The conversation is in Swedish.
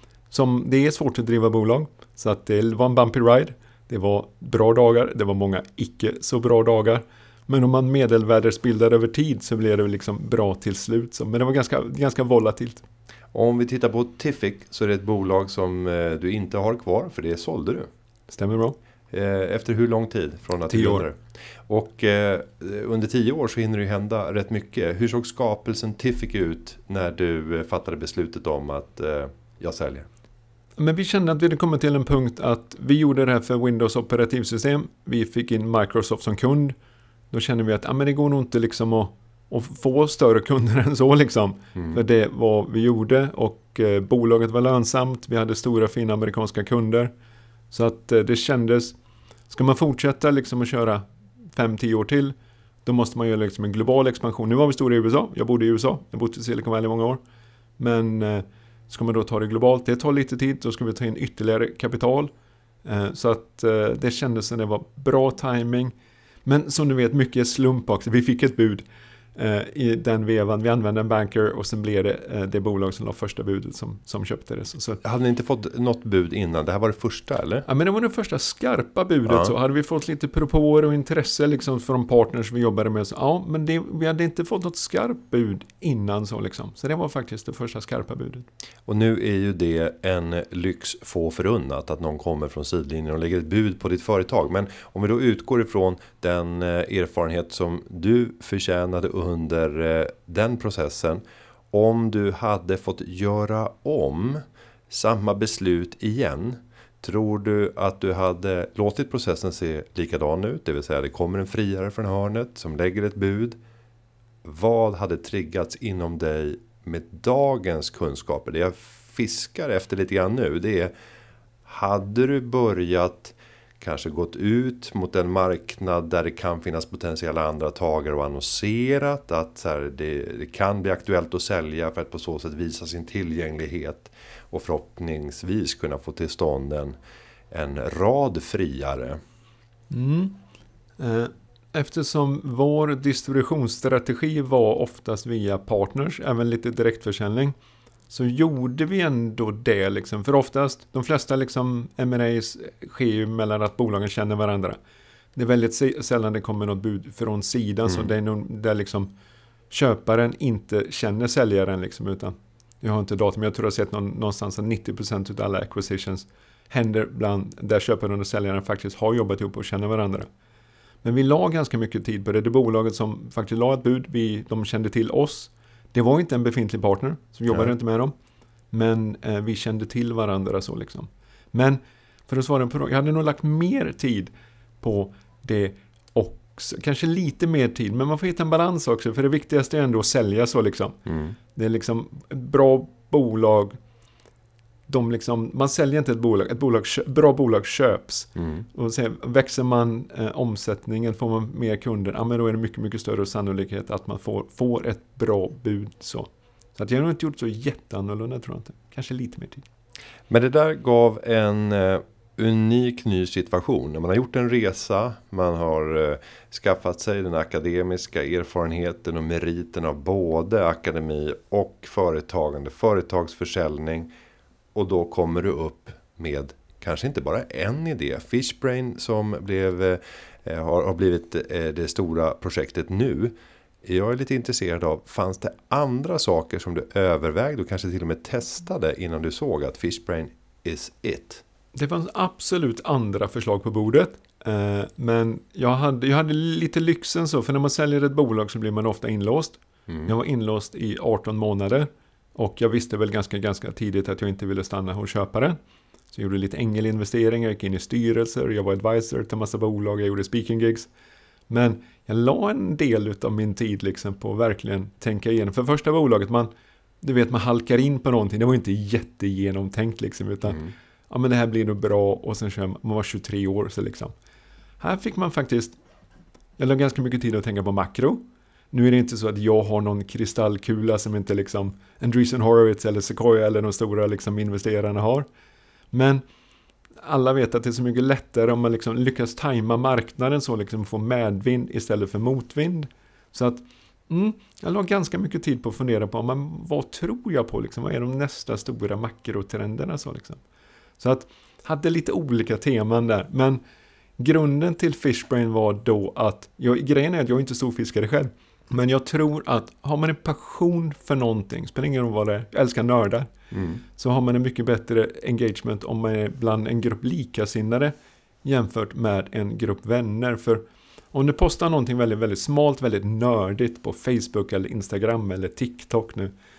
som det är svårt att driva bolag så att det var en bumpy ride. Det var bra dagar, det var många icke så bra dagar. Men om man medelvärdesbildar över tid så blev det liksom bra till slut. Men det var ganska, ganska volatilt. Om vi tittar på Tiffic så är det ett bolag som eh, du inte har kvar för det sålde du. Stämmer bra? Eh, Efter hur lång tid? Från att Tio år. Och eh, under tio år så hinner det ju hända rätt mycket. Hur såg skapelsen Tiffic ut när du eh, fattade beslutet om att eh, jag säljer? Men vi kände att vi hade kommit till en punkt att vi gjorde det här för Windows operativsystem. Vi fick in Microsoft som kund. Då kände vi att ah, men det går nog inte liksom att, att få större kunder än så liksom. Mm. För det var vi gjorde och eh, bolaget var lönsamt. Vi hade stora fina amerikanska kunder. Så att eh, det kändes, ska man fortsätta liksom att köra 5-10 år till, då måste man göra liksom en global expansion. Nu var vi stora i USA, jag bodde i USA, jag har bott i Silicon Valley i många år. Men eh, ska man då ta det globalt, det tar lite tid, då ska vi ta in ytterligare kapital. Eh, så att eh, det kändes som det var bra timing. Men som du vet, mycket slump också. Vi fick ett bud eh, i den vevan. Vi använde en banker och sen blev det eh, det bolag som la första budet som, som köpte det. Så, så, Hade ni inte fått något bud innan? Det här var det första eller? Ja, men det var det första skarpa budet. Ja. Så hade vi fått lite propåer och intresse liksom från partners vi jobbade med. Så, ja, men det, vi hade inte fått något skarpt bud innan så liksom. Så det var faktiskt det första skarpa budet. Och nu är ju det en lyx få förunnat att någon kommer från sidlinjen och lägger ett bud på ditt företag. Men om vi då utgår ifrån den eh, erfarenhet som du förtjänade under eh, den processen. Om du hade fått göra om samma beslut igen. Tror du att du hade låtit processen se likadan ut? Det vill säga det kommer en friare från hörnet som lägger ett bud. Vad hade triggats inom dig med dagens kunskaper? Det jag fiskar efter lite grann nu det är Hade du börjat kanske gått ut mot en marknad där det kan finnas potentiella andra tagare och annonserat att så här, det, det kan bli aktuellt att sälja för att på så sätt visa sin tillgänglighet och förhoppningsvis kunna få till stånd en, en rad friare. Mm. Eh, Eftersom vår distributionsstrategi var oftast via partners, även lite direktförsäljning, så gjorde vi ändå det. Liksom. För oftast, de flesta liksom M&As sker ju mellan att bolagen känner varandra. Det är väldigt sällan det kommer något bud från sidan, så Mm. det är nog där liksom köparen inte känner säljaren. Liksom, utan jag har inte datum, men jag tror jag har sett någon, någonstans att 90% av alla acquisitions händer bland där köparen och säljaren faktiskt har jobbat ihop och känner varandra. Men vi la ganska mycket tid på det. Det bolaget som faktiskt la ett bud, vi, de kände till oss. Det var inte en befintlig partner, som jobbade Nej. inte med dem. Men eh, vi kände till varandra så liksom. Men för att svara på frågan, jag hade nog lagt mer tid på det också. Kanske lite mer tid, men man får hitta en balans också. För det viktigaste är ändå att sälja så liksom. Mm. Det är liksom ett bra bolag. De liksom, man säljer inte ett bolag, ett bolag, bra bolag köps. Mm. Och sen växer man eh, omsättningen, får man mer kunder, ja men då är det mycket, mycket större sannolikhet att man får, får ett bra bud. Så, så att jag har nog inte gjort så jätteannorlunda tror jag inte. Kanske lite mer tid. Men det där gav en eh, unik ny situation. När man har gjort en resa, man har eh, skaffat sig den akademiska erfarenheten och meriten av både akademi och företagande, företagsförsäljning. Och då kommer du upp med kanske inte bara en idé. Fishbrain som blev, eh, har, blivit eh, det stora projektet nu. Jag är lite intresserad av, fanns det andra saker som du övervägde och kanske till och med testade innan du såg att Fishbrain is it? Det fanns absolut andra förslag på bordet. Eh, men jag hade, jag hade lite lyxen så, för när man säljer ett bolag så blir man ofta inlåst. Mm. Jag var inlåst i 18 månader. Och jag visste väl ganska, ganska tidigt att jag inte ville stanna hos köparen. Så jag gjorde lite ängelinvesteringar, gick in i styrelser, jag var advisor till massa bolag, jag gjorde speaking gigs. Men jag la en del av min tid liksom på att verkligen tänka igenom. För första bolaget, man, du vet man halkar in på någonting, det var inte jättegenomtänkt liksom. Utan Mm. ja men det här blir nog bra och sen kör man, man var 23 år så liksom. Här fick man faktiskt, jag la ganska mycket tid att tänka på makro. Nu är det inte så att jag har någon kristallkula som inte liksom Andreessen Horowitz eller Sequoia eller de stora liksom investerarna har. Men alla vet att det är så mycket lättare om man liksom lyckas tajma marknaden så liksom få medvind istället för motvind. Så att mm, jag la ganska mycket tid på att fundera på men vad tror jag på liksom? Vad är de nästa stora makrotrenderna så liksom? Så att hade lite olika teman där. Men grunden till Fishbrain var då att, jag, grejen är att jag är inte storfiskare själv. Men jag tror att har man en passion för någonting, spelar ingen roll vad det är, jag älskar nördar, Mm. så har man en mycket bättre engagement om man är bland en grupp likasinnade jämfört med en grupp vänner. För om du postar någonting väldigt, väldigt smalt, väldigt nördigt på Facebook eller Instagram eller TikTok nu,